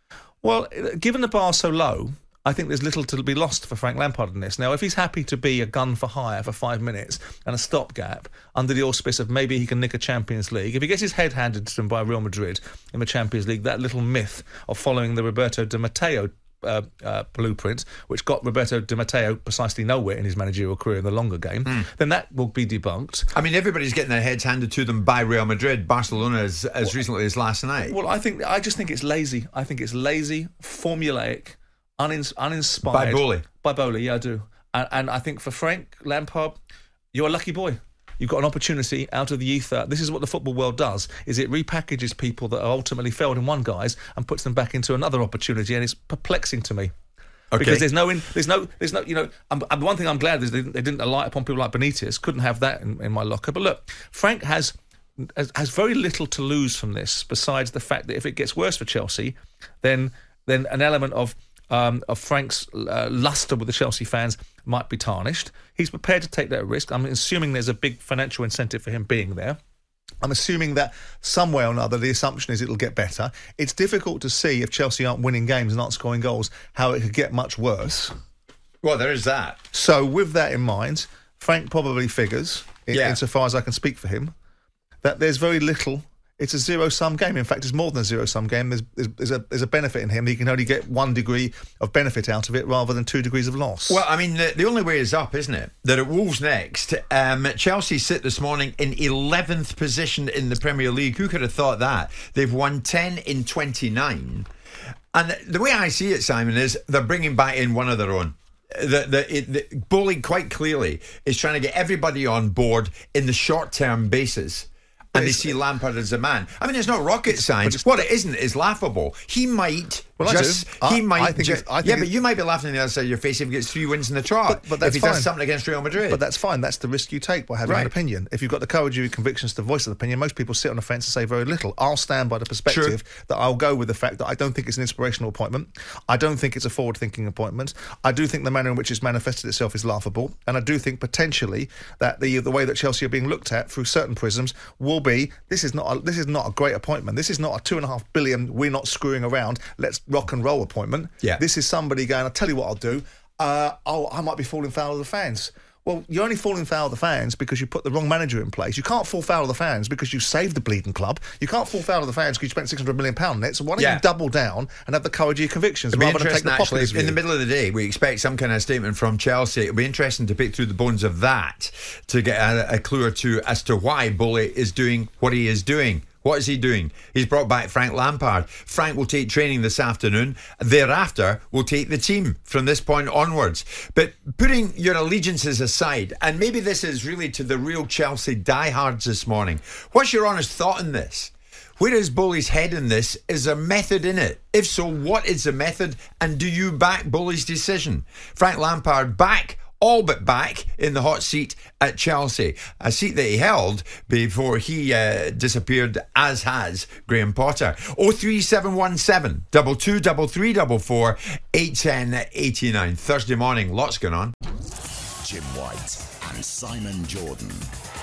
Well, given the bar so low, I think there's little to be lost for Frank Lampard in this. Now, if he's happy to be a gun for hire for five minutes and a stopgap under the auspice of maybe he can nick a Champions League, if he gets his head handed to him by Real Madrid in the Champions League, that little myth of following the Roberto Di Matteo uh, uh, blueprint, which got Roberto Di Matteo precisely nowhere in his managerial career in the longer game, Hmm. then that will be debunked. I mean, everybody's getting their heads handed to them by Real Madrid, Barcelona as, as recently as last night. Well, I think I just think it's lazy. I think it's lazy, formulaic, unins- uninspired. By Boehly. By Boehly, yeah, I do. And, and I think for Frank Lampard, you're a lucky boy. You've got an opportunity out of the ether. This is what the football world does: is it repackages people that are ultimately failed in one guise and puts them back into another opportunity, and it's perplexing to me. Okay. Because there's no, in, there's no, there's no, you know. Um, um, one thing I'm glad is they didn't, they didn't alight upon people like Benitez. Couldn't have that in, in my locker. But look, Frank has, has has very little to lose from this, besides the fact that if it gets worse for Chelsea, then then an element of um, of Frank's uh, luster with the Chelsea fans might be tarnished. He's prepared to take that risk. I'm assuming there's a big financial incentive for him being there. I'm assuming that some way or another, the assumption is it'll get better. It's difficult to see if Chelsea aren't winning games and aren't scoring goals, how it could get much worse. well, there is that. So, with that in mind, Frank probably figures, in, Yeah. insofar as I can speak for him, that there's very little. It's a zero sum game. In fact, it's more than a zero sum game. There's, there's, a, there's a benefit in him. He can only get one degree of benefit out of it rather than two degrees of loss. Well, I mean, the, the only way is up, isn't it? That at Wolves next. Um, Chelsea sit this morning in 11th position in the Premier League. Who could have thought that? They've won 10 in 29. And the way I see it, Simon, is they're bringing back in one of their own. The, the, the Bowling quite clearly is trying to get everybody on board in the short term basis. And they see Lampard as a man. I mean, it's not rocket science. What it isn't is laughable. He might Well, just. I- he might. I think ju- it's- I think yeah, but you might be laughing on the other side of your face if he gets three wins in the trot. But- but that's if he does fine. something against Real Madrid. But that's fine. That's the risk you take by having Right. an opinion. If you've got the courage of your convictions to voice an opinion, most people sit on the fence and say very little. I'll stand by the perspective that I'll go with the fact that I don't think it's an inspirational appointment. I don't think it's a forward thinking appointment. I do think the manner in which it's manifested itself is laughable. And I do think potentially that the the way that Chelsea are being looked at through certain prisms will be this is not a, this is not a great appointment. This is not a two and a half billion, we're not screwing around, let's rock and roll appointment. Yeah. This is somebody going, I'll tell you what I'll do. Uh, oh, I might be falling foul of the fans. Well, you're only falling foul of the fans because you put the wrong manager in place. You can't fall foul of the fans because you saved the bleeding club. You can't fall foul of the fans because you spent six hundred million pound on it. So why don't Yeah. you double down and have the courage of your convictions It'll be rather than take the actually. In the middle of the day, we expect some kind of statement from Chelsea. It'll be interesting to pick through the bones of that to get a, a clue or two as to why Boehly is doing what he is doing. What is he doing? He's brought back Frank Lampard. Frank will take training this afternoon. Thereafter, will take the team from this point onwards. But putting your allegiances aside, and maybe this is really to the real Chelsea diehards this morning, what's your honest thought on this? Where is Boehly's head in this? Is there method in it? If so, what is the method? And do you back Boehly's decision? Frank Lampard back, all but back, in the hot seat at Chelsea, a seat that he held before he uh, disappeared, as has Graham Potter. 03717 double two double three double four eight ten eighty nine. Thursday morning, lots going on. Jim White and Simon Jordan.